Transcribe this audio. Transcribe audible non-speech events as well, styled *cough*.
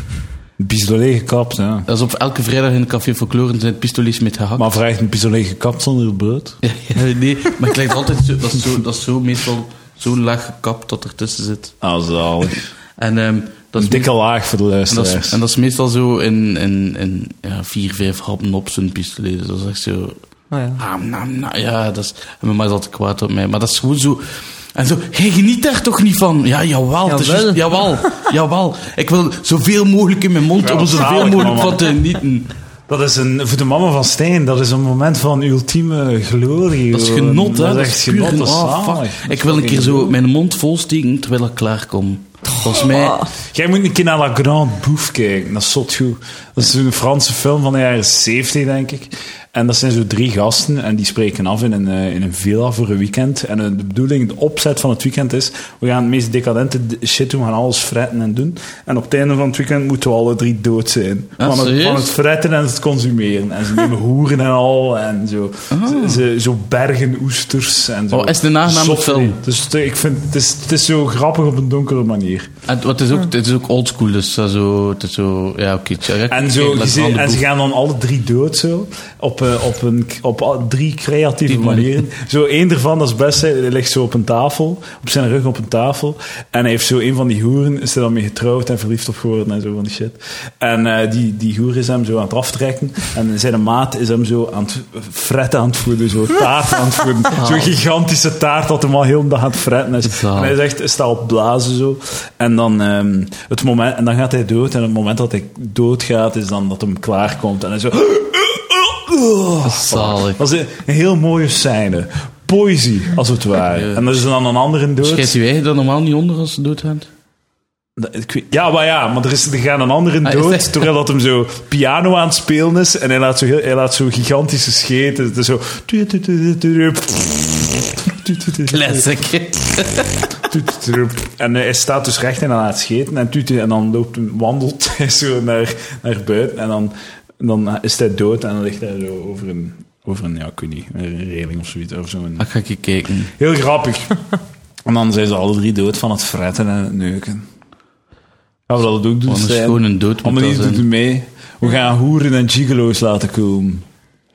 Pistolet gekapt, ja. Dat is op elke vrijdag in het café folklore zijn het pistolets met gehakt. Maar vraagt een pistolet gekapt zonder het brood? *laughs* Ja, ja, nee, maar het lijkt altijd zo... Dat is zo, dat is zo meestal zo'n laag gekapt dat ertussen zit. Ah, zalig. En ehm, dat is... Een dikke laag voor de En dat, is, luisteraars. en dat is meestal zo in, in, in ja, vier, vijf happen op zo'n pistolet. Dus dat is echt zo... Oh ja. Ah, nou, nou, ja, dat is... En mijn ma is altijd kwaad op mij. Maar dat is gewoon zo... En zo, hey, geniet daar toch niet van? Ja, jawel. het is Jawel. juist- jawel, jawel. Ik wil zoveel mogelijk in mijn mond Ja, om er zoveel zalig, mogelijk mama. van te genieten. Dat is een, voor de mama van Stijn, dat is een moment van ultieme glorie. Dat is gewoon. genot, hè. Dat is echt puur genot, dat is oh, fuck. zalig. Dat is Ik wil een keer fucking zo goed. mijn mond vol steken terwijl ik klaar kom. Volgens mij... Ah. Jij moet een keer naar La Grande Bouffe kijken, dat is zot goed. Dat is een Franse film van de jaren 70, denk ik. En dat zijn zo drie gasten en die spreken af in een, eh, in een villa voor een weekend. En eh, de bedoeling, de opzet van het weekend is, we gaan het meest decadente d- shit doen, we gaan alles fretten en doen. En op het einde van het weekend moeten we alle drie dood zijn. Ah, van, het, serieus? Ah. van het fretten en het consumeren. En ze nemen hoeren en al, en zo, Ze- ze, zo bergen oesters en zo. Oh, is het een aangename Zot film? goed. Dus eh, ik vind, het is, het is zo grappig op een donkere manier. En wat is ook, het is ook oldschool, dus dat zo, het is zo, ja, oké. tja, *laughs* ja, En, kijk, zo, die laat zijn- aan de en ze boeg. gaan dan alle drie dood zo. Op, eh, op, een, op al- drie creatieve Die manier. manieren. Zo één ervan, dat is best. Hij ligt zo op een tafel. Op zijn rug op een tafel. En hij heeft zo een van die hoeren. Is er dan mee getrouwd en verliefd op geworden en zo van die shit. En eh, die, die hoer is hem zo aan het aftrekken. En zijn maat is hem zo aan het fretten aan het voeden. Zo taart aan het voeden. Zo'n gigantische taart dat hem al heel de dag aan het fretten is. Zalig. En hij zegt, sta op blazen zo. En dan, ehm, het moment, en dan gaat hij dood. En het moment dat hij doodgaat, is dan dat hem klaarkomt. En hij zo... *gasps* oh, Zalig. Dat is een, een heel mooie scène. Poëzie, als het ware. En er is dan een andere Schijt dood. je eigen dan normaal niet onder als ze doodgaat? Dat- ik weet- Ja, maar ja, maar er, is, er gaat een andere Ah, is dood. dat- Terwijl dat hem zo piano aan het spelen is. En hij laat zo, heel, hij laat zo gigantische scheten. Het is zo... Classic. Toet, troep. En eh, hij staat dus recht en hij laat scheten en toet, en dan loopt, hij- wandelt *laughs* hij zo naar, naar buiten en dan, dan is hij dood en dan ligt hij zo over een, over een ja, ik weet niet, een reling of zoiets. Of zo Dan ga ik je kijken. Heel grappig. *laughs* en dan zijn ze alle drie dood van het fretten en het neuken. Gaan we dat ook doen, Wat een Stijn? schone dood Om moet dat niet doet zijn. u mee. We gaan hoeren en gigolo's laten komen.